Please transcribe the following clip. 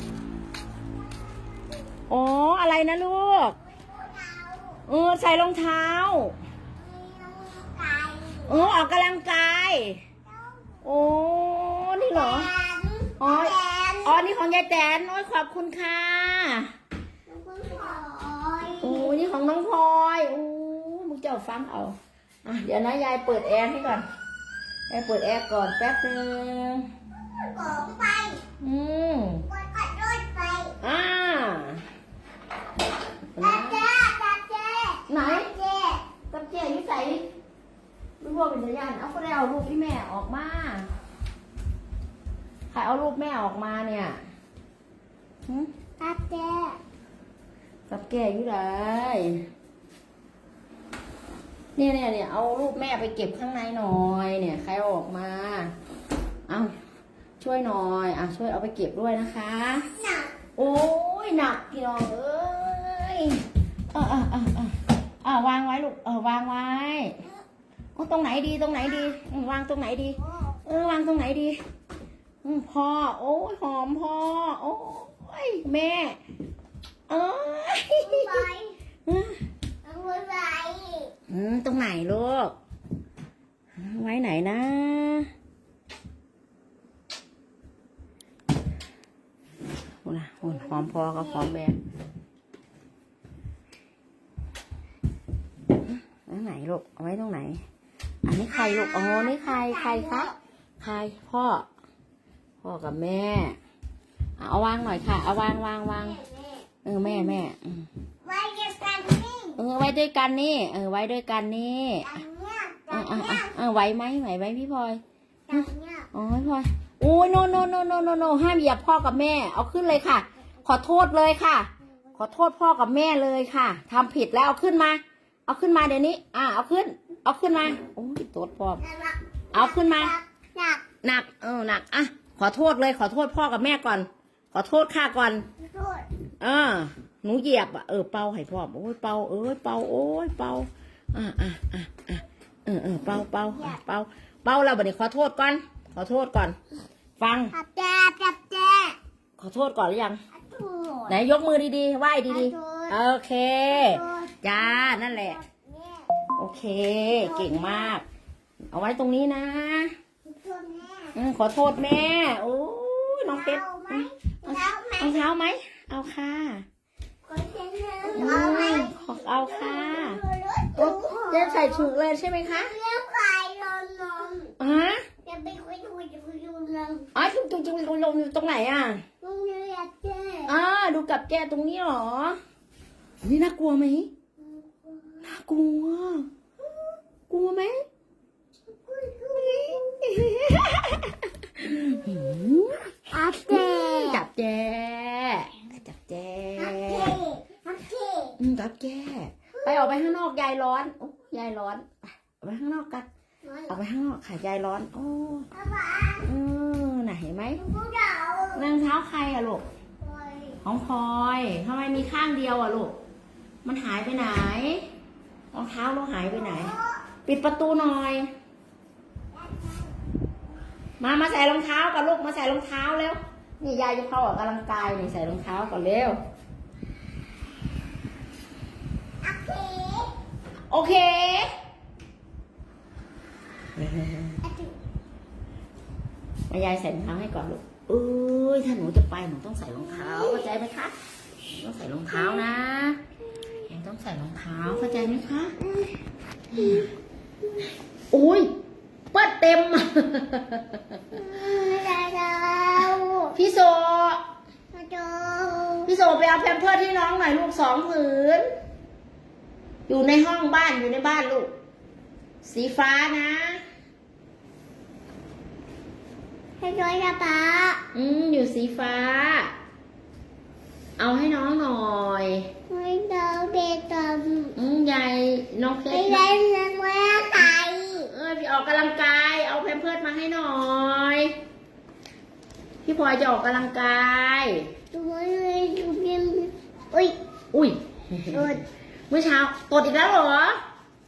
นะลูก เออใส่รองเท้า เออออกกำลังกาย โอ้นี่เหรอ อ๋อ อ๋อ นี่ของยายแตนโอ้ยขอบคุณค่ะโอ้ยนี่ของน้องพลอยโอ้มึงเจ้าฟังเอาอะเดี๋ยวนะยายเปิดแอร์ให้ก่อนยายเปิดแอร์ก่อนแป๊บนึงอืมอ่าไหน กับเจ๊อยิ่ใส่ ลูกพ่อเป็นยานเอาก็ได้เอารูปที่แม่ออกมาใครเอารูปแม่ออกมาเนี่ยหึกับแก่อยู่ไหนเนี่ยเนี่ยเนี่ยเอารูปแม่ไปเก็บข้างในหน่อยเนี่ย ใครเอาออกมาเอาช่วยหน่อยอะช่วยเอาไปเก็บด้วยนะคะโอ้ยหนักพี่น้องเอ้ยเออเออเออเออเออวางไว้ลูกเออวางไว้โอ้ ตรงไหนดีตรงไหนดีอืมวางตรงไหนดี เออวางตรงไหนดีอืมพ่อโอ้ยหอมพ่อโอ้ยแม่เอ้ยอืมอืมตรงไหนลูก ไว้ไหนนะ โอ้ล่ะโอ้ยหอมพ่อกับหอมแม่ตรงไหนลูก เอาไว้ตรงไหน อันนี้ใครลูก อ๋อ นี่ใคร ใครคะ ใคร พ่อ พ่อกับแม่อะเอาวางหน่อยค่ะ เอาวางวางวางเออแม่แม่อืมเออไว้ด้วยกันนี่ เออไว้ด้วยกันนี่อะอะอะอะไหวไหมไหวไหมพี่พลอยอ๋อพี่พลอยโอ้ยโนโนโนโนโนโนห้ามเหยียบพ่อกับแม่ เอาขึ้นเลยค่ะ ขอโทษเลยค่ะ ขอโทษพ่อกับแม่เลยค่ะทำผิดแล้วเอาขึ้นมา เอาขึ้นมาเดี๋ยวนี้ อะเอาขึ้น เอาขึ้นมา โอ้ยตัวพ่อเอาขึ้นมาหนัก เออ หนัก อะ ขอโทษเลย ขอโทษพ่อกับแม่ก่อน ขอโทษข้าก่อนเออ หนูเหยียบอะ เออ เป่าให้พ่อ โอ้ย เป่า เอ้ย เป่า โอ้ย เป่า อะอะอะอะเออเออเป่าเป่าอะเป่า เป่าแล้วบัดนี้ขอโทษก่อน ขอโทษก่อน ฟังขอโทษก่อนหรือยัง ไหนยกมือดีๆ ไหว้ดีๆ โอเค จ้า นั่นแหละ โอเค เก่งมาก เอาไว้ตรงนี้นะอืมขอโทษแม่ โอ้ยน้องเป็ดอืมเอาเท้าไหม เอาค่ะอืมขอเอาค่ะโอ้จะใส่ถูกเลยใช่ไหมคะฮะอ๋อจุ๊บจุ๊บจุ๊บลงอยู่ตรงไหนอะอ่าดูกับแกตรงนี้เหรอ นี่น่ากลัวไหมน่ากลัว กลัวไหมจับแจจับแจอืมจับแจไปออกไปข้างนอกยายร้อนโอ้ยายร้อนไปออกไปข้างนอกกันออกไปข้างนอกค่ะยายร้อนโอ้เออไหนเห็นไหมรองเท้าใครอะลูกของพลอยทำไมมีข้างเดียวอะลูก มันหายไปไหนรองเท้าเราหายไปไหน ปิดประตูหน่อย มามาใส่รองเท้าก่อนลูกมาใส่รองเท้าเร็วนี่ยายจะเข้าออกกำลังกายนี่ใส่รองเท้าก่อนเร็วโอเคมายายใส่รองเท้าให้ก่อนลูกเอ้ยถ้าหนูจะไปหนูต้องใส่รองเท้าเข้าใจไหมคะต้องใส่รองเท้านะ ต้องใส่รองเท้าเข้าใจไหมคะอุ้ยเปิดเต็มดาวดาวพี่โซดาวพี่โซไปเอาแพมเพิร์สให้น้องหน่อยลูกสองผืนอยู่ในห้องบ้านอยู่ในบ้านลูก สีฟ้านะให้ด้วยนะป๊าอืมอยู่สีฟ้า เอาให้น้องหน่อยให้เราเด็กตอนอืมยายน้องเพไม่ชรได้เงินไว้ใครเออพี่ออกกำลังกาย เอาแพมเพิร์สมาให้หน่อย พี่พลอยจะออกกำลังกาย ตัวเลยดูเพียงอุ้ยอุ้ย โดดเมื่อเช้าตดอีกแล้วเหรอ